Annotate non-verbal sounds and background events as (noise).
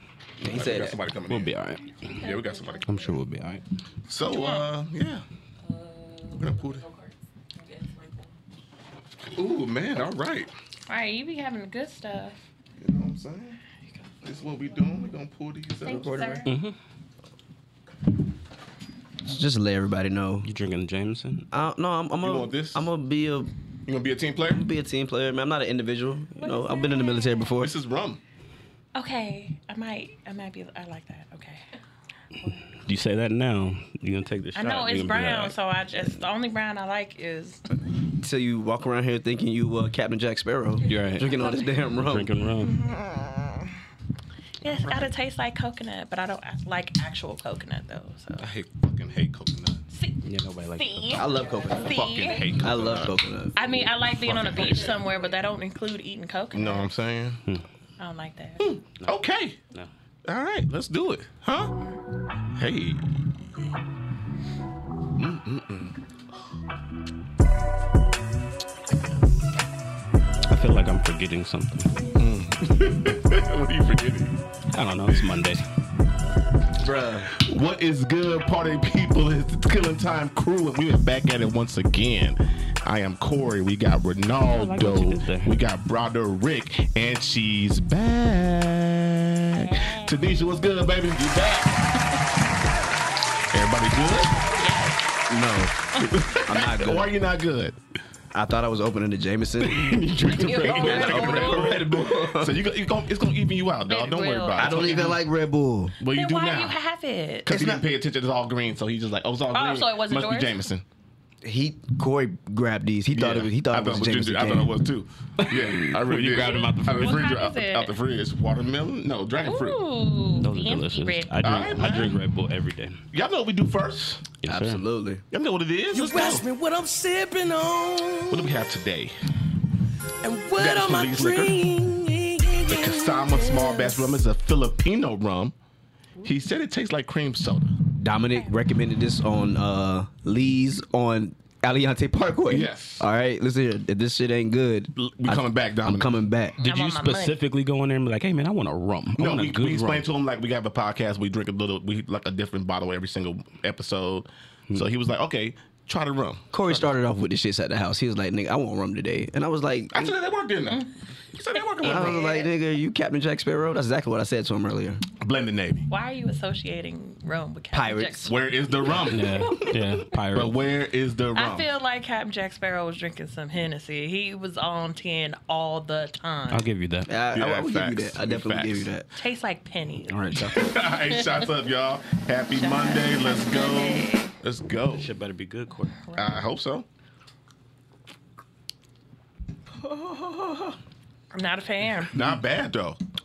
He Like, we said got that. somebody coming. We'll in. be all right. Yeah, we got somebody. I'm sure we'll be all right. So, uh, yeah. We're gonna put it. Ooh, man, all right. All right, you be having the good stuff. You know what I'm saying? This is what we doing. we gonna pull these Thank up. you, Recorder, sir. Just let everybody know. You drinking Jameson? I, no, I'm, I'm You gonna. want this? I'm gonna be a You gonna be a team player? be a team player. Man, I'm not an individual. You What know, is I've been in the that? military before. This is rum. Okay, I might, I might be. I like that. Okay. You say that now. You're gonna take the I shot. know you it's gonna be all brown, right. so I just the only brown I like is So you walk around here thinking you uh, Captain Jack Sparrow, You're right. drinking all this damn rum. Drinking rum. it's gotta taste like coconut, but I don't I like actual coconut though. So I hate fucking hate coconut. see, Yeah, nobody likes. see, I love coconut. Fucking see. hate. Coconut. I love coconut. I mean, I like being on a Fucking beach somewhere, but that don't include eating You know coconut. what I'm saying? Hmm. I don't like that. Okay. No. All right, let's do it, huh? Hey. (laughs) I feel like I'm forgetting something. what are you forgetting? I don't know. It's Monday. Bruh. What is good, party people? It's the Killing Time crew, and we are back at it once again. I am Corey. We got like what you Ronaldo. did there. we got brother Rick, and she's back. Tanisha, what's good, baby? You back? Everybody good? No, (laughs) I'm not Or are good. you not good? I thought I was opening the Jameson. (laughs) you drink the You're Red Bull. already Open that old. Red Bull. So you, go- you gon- it's gonna even you out, dog. Don't worry Well, about it. I don't even like Red Bull. Well, you Then do why now. you have it? Because he It's didn't pay attention. It's all green, so he just like, oh, it's all Oh, green. so it wasn't Must yours? be Jameson. He Corey grabbed these. He thought Yeah. it was. He thought I it was Jameson. ginger. I can. thought it was too. Yeah, I really (laughs) you did. grabbed them out the out the fridge. fridge, What kind out, is it? the- out the fridge. Watermelon? No, dragon fruit. Ooh, Those are fancy delicious. red. I All right, drink. man. I drink Red Bull every day. Y'all know what we do first. Yes, sir. Absolutely. Y'all know what it is. You Let's go. ask me what I'm sipping on What do we have today? and what That's am I Belize liquor. drinking. The Kasama Small Batch Rum is a Filipino rum. He said it tastes like cream soda. Dominic recommended this on uh Lee's on Aliante Parkway. Yes. All right. Listen here. If this shit ain't good, L- we I- coming back, I'm Dominic. coming back. Did I you want my money. specifically go in there and be like, "Hey, man, I want a rum. I No, want we, a good we rum." explained to him like we have a podcast. We drink a little. We like a different bottle every single episode. Hmm. So he was like, okay, try the rum. Corey started off with the shits at the house. He was like, "Nigga, I want rum today," and I was like, I "I said that worked, didn't I? You said that worked. was rum. like, nigga, you Captain Jack Sparrow?" That's exactly what I said to him earlier. Blend the navy. Why are you associating Rome with Captain Pirates. Jack? Where is the rum? yeah, (laughs) yeah, pirate. But where is the rum? I feel like Captain Jack Sparrow was drinking some Hennessy. He was on ten all the time. I'll give you that. I, I- Yeah, I would give you facts. that. I definitely would give you Facts. that. Tastes like pennies. All right, (laughs) y'all. hey, shots up, y'all. Happy Shots. Monday. Let's Happy go. Monday. Let's go. Shit better be good, Corey. I hope so. I'm not a fan. Mm-hmm. Not bad though.